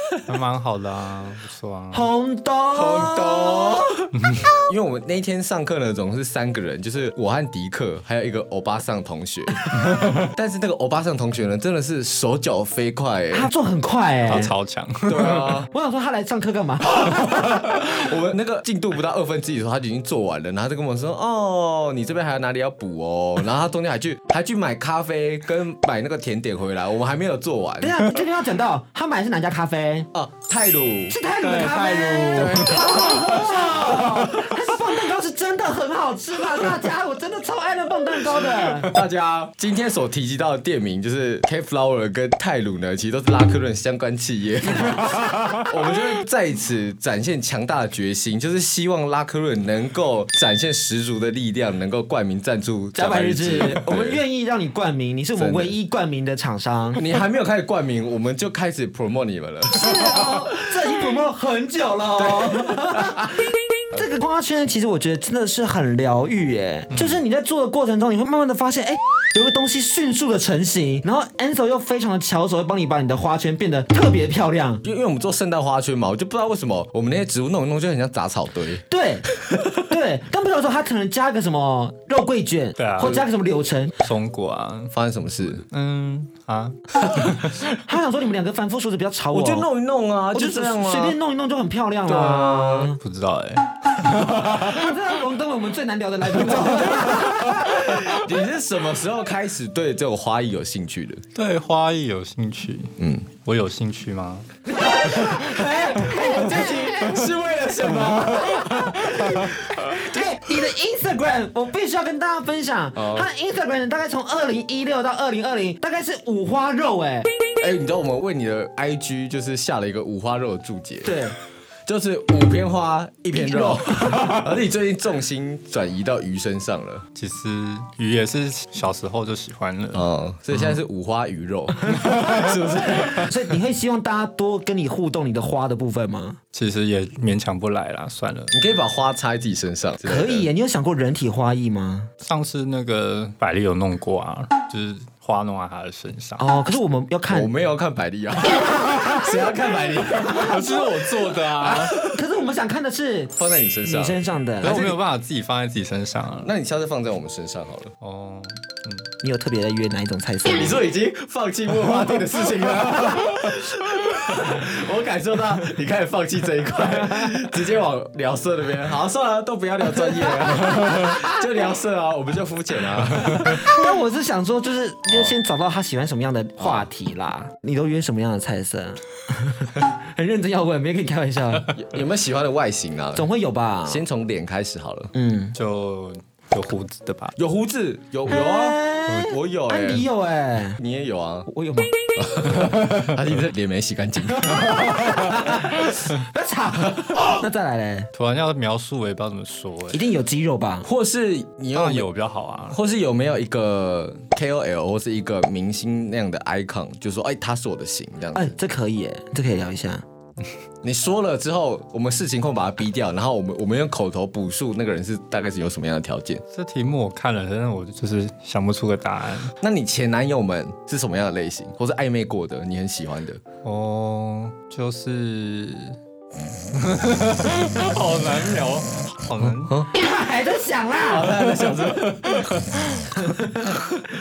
还蛮好的啊，不错啊。红豆，红懂。 因为我们那一天上课呢，总共是三个人，就是我和迪克，还有一个欧巴桑同 学。但是那个欧巴桑同学呢，真的是手脚飞快他哎。做很快哎、他超强，对啊，我想说他来上课干 嘛？我们那个进度不到二分之一的时候，他就已经做完了，然后他就跟我说：“哦，你这边还有哪里要补哦？”然后他中间还去还去买咖啡跟买那个甜点回来，我们还没有做完等一下，这边要讲到他买的是哪家咖啡？哦，泰鲁。是泰鲁的咖 啡，好好喝哦！它的棒蛋糕是真的很好吃啦，大家，我真的超爱那棒蛋糕的。大家今天所提及到的店名就是 K Flower 跟泰鲁呢，其实都是拉克润相关企 业。我们就会在此展现强大的决心，就是希望拉克润能够展现十足的力量，能够冠名赞助甲板日志志。，我们对愿意让你冠名，你是我们唯一冠名的厂商。你还没有开始冠名，我们就开始 promote 你们了。是哦，这已经 promo 很久了哦。 这个花圈其实我觉得真的是很疗愈耶，就是你在做的过程中，你会慢慢的发现，哎、有个东西迅速的成型，然后 Ansel 又非常的巧手，会帮你把你的花圈变得特别漂亮。 因为因为我们做圣诞花圈嘛，我就不知道为什么我们那些植物弄一弄就很像杂草堆。对，对，刚不是有说他可能加个什么肉桂卷，对啊或加个什么柳橙，中国啊，发生什么事？嗯啊，他想说你们两个凡夫俗子不要吵我，我就，弄一弄啊，我就就这样啊，随便弄一弄就很漂亮了、嗯不知道哎、他这样荣登了我们最难聊的来宾。 你是什么时候开始对这种花艺有兴趣的？对花艺有兴趣，嗯，我有兴趣吗？哎哎这 是为了什么？哎，你的 Instagram 我必须要跟大家分享，他的 Instagram 大概从二零一六到二零二零，大概是五花肉哎、哎、你知道我们为你的 IG 就是下了一个五花肉的注解，对，就是五片花一片肉。 而且你最近重心转移到鱼身上了，其实鱼也是小时候就喜欢了，哦，所以现在是五花鱼肉， 是不是？所以你会希望大家多跟你互动你的花的部分吗？其实也勉强不来啦，算了。你可以把花插在自己身上，可以耶，你有想过人体花艺吗？上次那个百丽有弄过啊，就是花弄在她的身上，哦，可是我们要看我，没有要看百丽啊， 谁要看 百丽？可是我做的啊，可是我们想看的 是放在你身上你，身上的可，是我没有办法自己放在自己身上啊。那你下次放在我们身上好了。哦，你有特别的约哪一种菜色？ 你说已经放弃木花地的事情了，我感受到你开始放弃这一块，直接往聊色那边。好，算了，都不要聊专业了，就聊色啊，我们就肤浅啊。但我是想说，就是哦要先找到他喜欢什么样的话题啦。你都约什么样的菜色？ 很认真要问，没有跟你开玩 笑，有有没有喜欢的外形啊？总会有吧？先从脸开始好了。嗯，就有胡子的吧。有胡子，有有啊，我我有、安迪欸，哎有哎，你也有啊，我有吗？ 他啊你的脸没洗干净。不要吵。哎 那再来嘞，突然要描述，我也不知道怎么说哎、一定有肌肉吧？ 或是你当要然有比较好啊。或是有没有一个 KOL 或是一个明星那样的 icon，就说哎、他是我的型这样子。哎，这可以哎，这可以聊一下。 你说了之后，我们事情控把他逼掉，然后我们我们用口头补述那个人是大概是有什么样的条件。这题目我看了，但是我就是想不出个答案。那你前男友们是什么样的类型，或是暧昧过的，你很喜欢的？哦，就是， 好难聊，好难。嗯还在想啦，还在想着。